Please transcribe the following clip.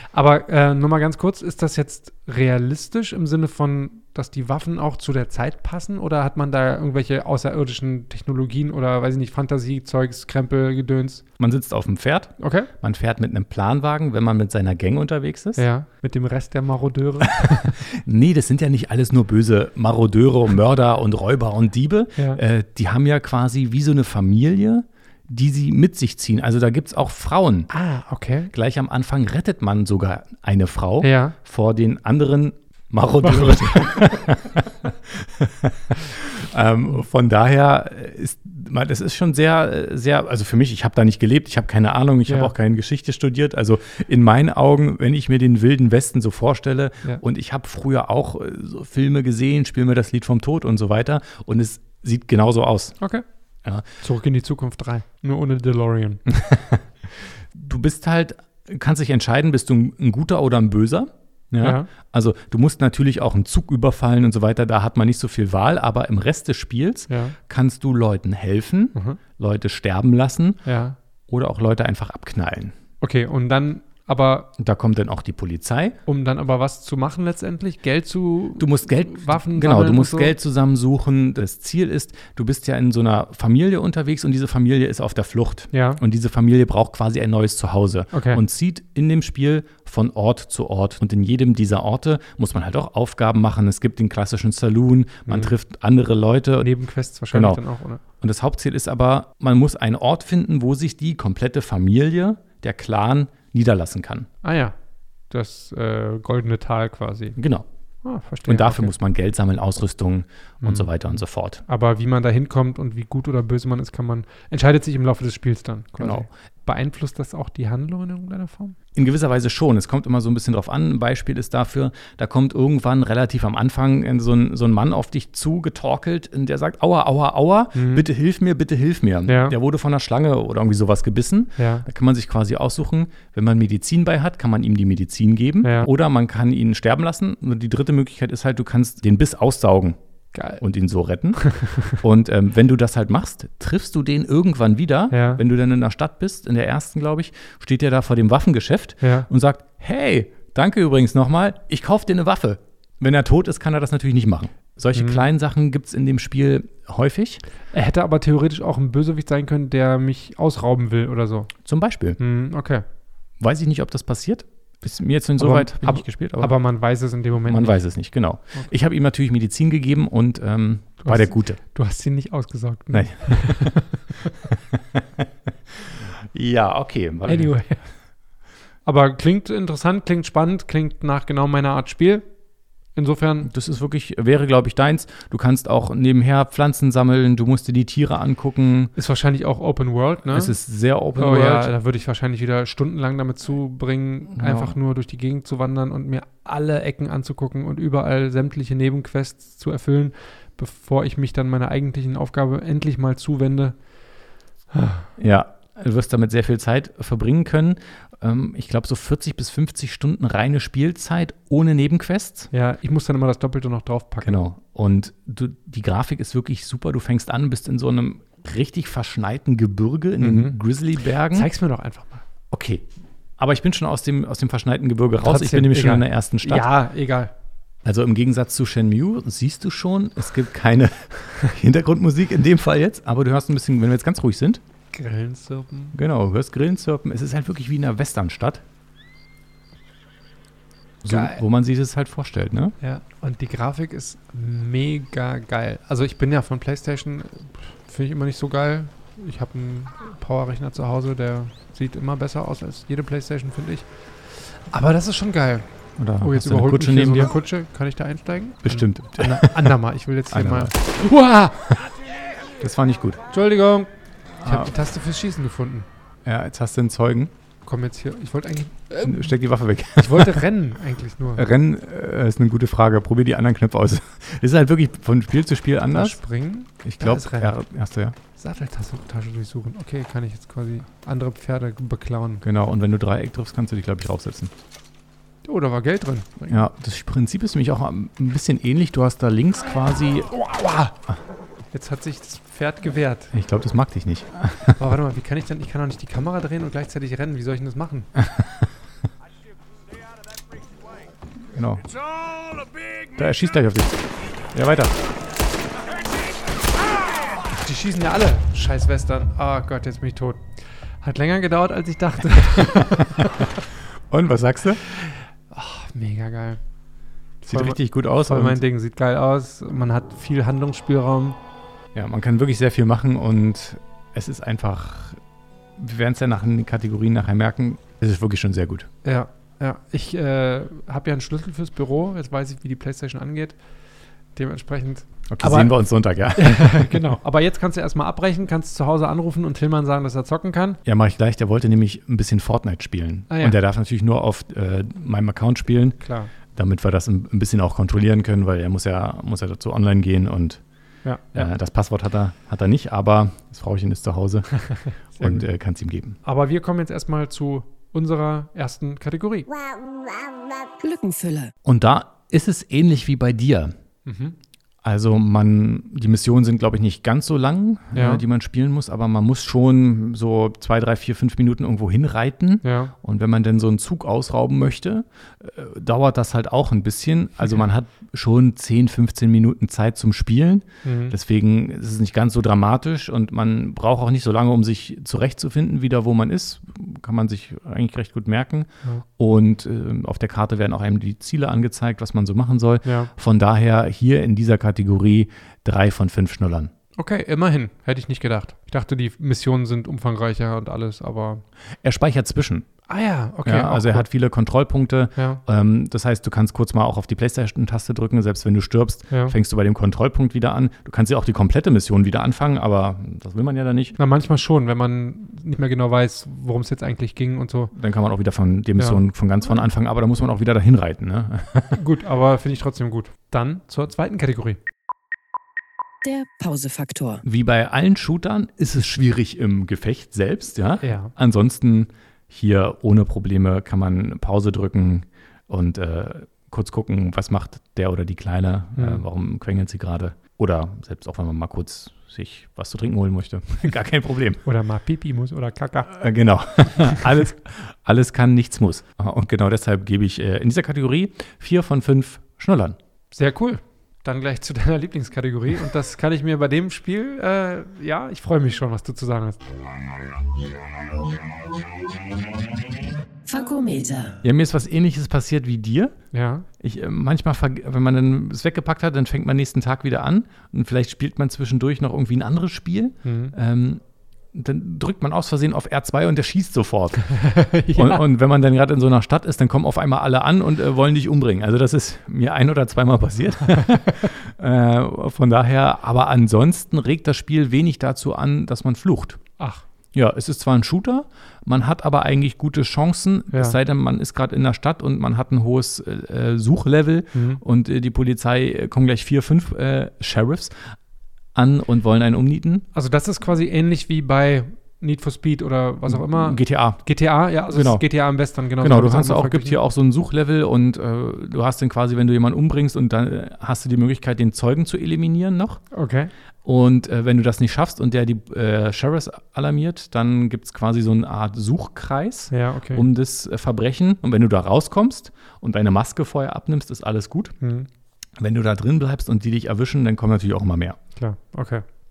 Aber äh, nur mal ganz kurz, ist das jetzt realistisch im Sinne von, dass die Waffen auch zu der Zeit passen? Oder hat man da irgendwelche außerirdischen Technologien oder, weiß ich nicht, Fantasie, Zeugs, Krempel, Gedöns? Man sitzt auf dem Pferd, Okay. man fährt mit einem Planwagen, wenn man mit seiner Gang unterwegs ist. Ja, mit dem Rest der Marodeure. Nee, das sind ja nicht alles nur böse Marodeure, Mörder und Räuber und Diebe. Ja. Äh, die haben ja quasi wie so eine Familie, die sie mit sich ziehen. Also da gibt es auch Frauen. Ah, okay. Gleich am Anfang rettet man sogar eine Frau Ja. vor den anderen Marodeuren. ähm, von daher ist man- das ist schon sehr, äh, sehr, also für mich, ich habe da nicht gelebt, ich habe keine Ahnung, ich Ja. habe auch keine Geschichte studiert. Also in meinen Augen, wenn ich mir den wilden Westen so vorstelle, Ja. und ich habe früher auch äh, so Filme gesehen, spielen mir das Lied vom Tod und so weiter, und es sieht genauso aus. Okay. Ja. Zurück in die Zukunft 3. Nur ohne DeLorean. Du bist halt, kannst dich entscheiden, bist du ein ein guter oder ein böser. Ja. Also du musst natürlich auch einen Zug überfallen und so weiter, da hat man nicht so viel Wahl, aber im Rest des Spiels Ja. kannst du Leuten helfen, Mhm. Leute sterben lassen Ja. oder auch Leute einfach abknallen. Okay, und dann aber, Und da kommt dann auch die Polizei. um dann aber was zu machen letztendlich, Geld zu. Du musst Geld Waffen genau, sammeln du und musst so. Geld zusammensuchen. Das Ziel ist, du bist ja in so einer Familie unterwegs und diese Familie ist auf der Flucht. Ja. Und diese Familie braucht quasi ein neues Zuhause Okay. und zieht in dem Spiel von Ort zu Ort. Und in jedem dieser Orte muss man halt auch Aufgaben machen. Es gibt den klassischen Saloon, man Mhm. trifft andere Leute. Nebenquests wahrscheinlich Genau. dann auch, oder? Und das Hauptziel ist aber, man muss einen Ort finden, wo sich die komplette Familie, der Clan, niederlassen kann. Ah ja. Das äh, goldene Tal quasi. Genau. Ah, verstehe. Und dafür okay. Mhm. muss man Geld sammeln, Ausrüstung und so weiter und so fort. Aber wie man da hinkommt und wie gut oder böse man ist, kann man, entscheidet sich im Laufe des Spiels dann. quasi. Genau. Beeinflusst das auch die Handlung in irgendeiner Form? In gewisser Weise schon. Es kommt immer so ein bisschen drauf an. Ein Beispiel ist dafür, da kommt irgendwann relativ am Anfang äh, so ein, so ein Mann auf dich zugetorkelt und der sagt, aua, aua, aua, bitte hilf mir, bitte hilf mir. Ja. Der wurde von einer Schlange oder irgendwie sowas gebissen. Ja. Da kann man sich quasi aussuchen, wenn man Medizin bei hat, kann man ihm die Medizin geben Ja. oder man kann ihn sterben lassen. Nur die dritte Möglichkeit ist halt, du kannst den Biss aussaugen. Geil. und ihn so retten. und ähm, wenn du das halt machst, triffst du den irgendwann wieder. Ja. Wenn du dann in der Stadt bist, in der ersten, glaube ich, steht der da vor dem Waffengeschäft Ja. und sagt, hey, danke übrigens nochmal, ich kaufe dir eine Waffe. Wenn er tot ist, kann er das natürlich nicht machen. Solche Mhm. kleinen Sachen gibt es in dem Spiel häufig. Er hätte aber theoretisch auch ein Bösewicht sein können, der mich ausrauben will oder so. Zum Beispiel. Hm, okay. Weiß ich nicht, ob das passiert. Ist mir jetzt insoweit hab ich nicht gespielt, aber, man weiß es in dem Moment. man nicht. weiß es nicht, genau. Ich habe ihm natürlich Medizin gegeben und ähm, war hast- der Gute. Du hast ihn nicht ausgesaugt. ne? Nein. ja, okay. Warte. Anyway. Aber klingt interessant, klingt spannend, klingt nach genau meiner Art Spiel. Insofern, Das ist wirklich, wäre, glaube ich, deins. Du kannst auch nebenher Pflanzen sammeln, du musst dir die Tiere angucken. ist wahrscheinlich auch Open World, ne? Es ist sehr Open oh World. Genau. ja, da würde ich wahrscheinlich wieder stundenlang damit zubringen, Ja. einfach nur durch die Gegend zu wandern und mir alle Ecken anzugucken und überall sämtliche Nebenquests zu erfüllen, bevor ich mich dann meiner eigentlichen Aufgabe endlich mal zuwende. Ja, du wirst damit sehr viel Zeit verbringen können. Ähm, ich glaube, so 40 bis 50 Stunden reine Spielzeit ohne Nebenquests. Ja, ich muss dann immer das Doppelte noch draufpacken. Genau. Und du, die Grafik ist wirklich super. Du fängst an, bist in so einem richtig verschneiten Gebirge in den Mhm. Grizzlybergen. Zeig's mir doch einfach mal. Okay. Aber ich bin schon aus dem, aus dem verschneiten Gebirge raus. ich Trotzdem, bin nämlich egal. schon in der ersten Stadt. Ja, egal. Also im Gegensatz zu Shenmue siehst du schon, es gibt keine Hintergrundmusik in dem Fall jetzt, aber du hörst ein bisschen, wenn wir jetzt ganz ruhig sind. Grillen, Sirpen. Genau, du hörst Grillen zirpen. Es ist halt wirklich wie in einer Westernstadt. So, Geil. wo man sich das halt vorstellt, ne? Ja, und die Grafik ist mega geil. Also ich bin ja von PlayStation, finde ich immer nicht so geil. Ich habe einen Power-Rechner zu Hause, der sieht immer besser aus als jede PlayStation, finde ich. Aber das ist schon geil. Oder Oh, jetzt hast du eine überholt Kutsche mich hier neben so dir? eine Kutsche. Kann ich da einsteigen? Bestimmt. Ander, andermal. Ich will jetzt hier Andermal. mal... Uah! Das war nicht gut. Entschuldigung. Ich Ah. habe die Taste fürs Schießen gefunden. Ja, jetzt hast du einen Zeugen. Komm jetzt hier. Ich wollte eigentlich... Ähm. Steck die Waffe weg. Ich wollte rennen eigentlich nur. Rennen äh, ist eine gute Frage. Probier die anderen Knöpfe aus. Es ist halt wirklich von Spiel zu Spiel Da anders. Springen. Ich da glaube, ist Rennen. ja, erste, ja. Satteltasche Tasche durchsuchen. Okay, kann ich jetzt quasi andere Pferde beklauen. Genau. Und wenn du Dreieck triffst, kannst du dich, glaube ich, draufsetzen. Oh, da war Geld drin. Ja, das Prinzip ist nämlich auch ein bisschen ähnlich. Du hast da links quasi. Jetzt hat sich das Pferd gewehrt. Ich glaube, das mag dich nicht. Aber warte mal, wie kann ich denn? Ich kann doch nicht die Kamera drehen und gleichzeitig rennen. Wie soll ich denn das machen? Genau. Da er schießt gleich auf dich. Ja, weiter. Die schießen ja alle. Scheiß Western. Oh Gott, jetzt bin ich tot. Hat länger gedauert, als ich dachte. Und was sagst du? Mega geil. Sieht Voll- richtig gut aus. Voll und- mein Ding. Sieht geil aus. Man hat viel Handlungsspielraum. ja, man kann wirklich sehr viel machen und Es ist einfach, wir werden es ja nach den Kategorien nachher merken, es ist wirklich schon sehr gut. Ja, ja. Ich äh, habe ja einen Schlüssel fürs Büro. Jetzt weiß ich, wie die Playstation angeht. Dementsprechend. Okay, Aber- sehen wir uns Sonntag, ja. genau. Aber jetzt kannst du erstmal abbrechen, kannst zu Hause anrufen und Tillmann sagen, dass er zocken kann. Ja, mache ich gleich. Der wollte nämlich ein bisschen Fortnite spielen. Ah, ja. Und der darf natürlich nur auf äh, meinem Account spielen, Klar. damit wir das ein, ein bisschen auch kontrollieren können, weil er muss ja, muss ja dazu online gehen und Ja. äh, das Passwort hat er, hat er nicht, aber das Frauchen ist zu Hause Sehr und gut. äh, kann es ihm geben. Aber wir kommen jetzt erstmal zu unserer ersten Kategorie. Lückenfüller. Und da ist es ähnlich wie bei dir. Mhm. Also man, die Missionen sind, glaube ich, nicht ganz so lang, Ja. äh, die man spielen muss, aber man muss schon so zwei, drei, vier, fünf Minuten irgendwo hinreiten. Ja. Und wenn man denn so einen Zug ausrauben möchte, äh, dauert das halt auch ein bisschen. Also man hat schon 10, 15 Minuten Zeit zum Spielen. Mhm. Deswegen ist es nicht ganz so dramatisch und man braucht auch nicht so lange, um sich zurechtzufinden, wieder wo man ist. Kann man sich eigentlich recht gut merken. Ja. Und ähm, auf der Karte werden auch einem die Ziele angezeigt, was man so machen soll. ja. Von daher hier in dieser Kategorie drei von fünf Schnullern. Okay, immerhin. Hätte ich nicht gedacht. Ich dachte, die Missionen sind umfangreicher und alles, aber. Er speichert zwischen. Ah ja, okay. ja, auch also er gut. hat viele Kontrollpunkte. Ja. Ähm, das heißt, du kannst kurz mal auch auf die Playstation-Taste drücken. Selbst wenn du stirbst, Ja. fängst du bei dem Kontrollpunkt wieder an. Du kannst ja auch die komplette Mission wieder anfangen, aber das will man ja dann nicht. Na, manchmal schon, wenn man nicht mehr genau weiß, worum es jetzt eigentlich ging und so. Dann kann man auch wieder von der Mission von ganz vorne anfangen, aber da muss man auch wieder dahin reiten. Ne? gut, aber finde ich trotzdem gut. Dann zur zweiten Kategorie. Der Pausefaktor. Wie bei allen Shootern ist es schwierig im Gefecht selbst, ja. Ja. Ansonsten hier ohne Probleme kann man Pause drücken und äh, kurz gucken, was macht der oder die Kleine, äh, Mhm. warum quengelt sie gerade. Oder selbst auch, wenn man mal kurz sich was zu trinken holen möchte. Gar kein Problem. Oder mal Pipi muss oder Kaka. Äh, genau. alles, alles kann, nichts muss. Und genau deshalb gebe ich äh, in dieser Kategorie vier von fünf Schnullern. Sehr cool. Dann gleich zu deiner Lieblingskategorie. Und das kann ich mir bei dem Spiel, äh, ja, ich freue mich schon, was du zu sagen hast. Fakometer. Ja, mir ist was ähnliches passiert wie dir. Ja. Ich, äh, manchmal, verg- wenn man dann es weggepackt hat, dann fängt man nächsten Tag wieder an und vielleicht spielt man zwischendurch noch irgendwie ein anderes Spiel. Ähm, dann drückt man aus Versehen auf R2 und der schießt sofort. und, und wenn man dann gerade in so einer Stadt ist, dann kommen auf einmal alle an und äh, wollen dich umbringen. Also das ist mir ein oder zweimal passiert. äh, von daher, aber ansonsten regt das Spiel wenig dazu an, dass man flucht. Ach, Ja, es ist zwar ein Shooter, man hat aber eigentlich gute Chancen, Ja. es sei denn, man ist gerade in der Stadt und man hat ein hohes äh, äh, Suchlevel und äh, die Polizei äh, kommen gleich vier, fünf äh, Sheriffs an und wollen einen umnieten. also das ist quasi ähnlich wie bei Need for Speed oder was auch immer. GTA. GTA, ja, also Genau. es ist GTA am Western, genau. Genau, so du haben kannst wir es auch, gibt hier auch so ein Suchlevel und äh, du hast dann quasi, wenn du jemanden umbringst und dann äh, hast du die Möglichkeit, den Zeugen zu eliminieren noch. verglichen. Okay. Und äh, wenn du das nicht schaffst und der die äh, Sheriffs alarmiert, dann gibt es quasi so eine Art Suchkreis. Ja, okay. um das äh, Verbrechen. Und wenn du da rauskommst und deine Maske vorher abnimmst, ist alles gut. Mhm. Wenn du da drin bleibst und die dich erwischen, dann kommen natürlich auch immer mehr. Klar, okay.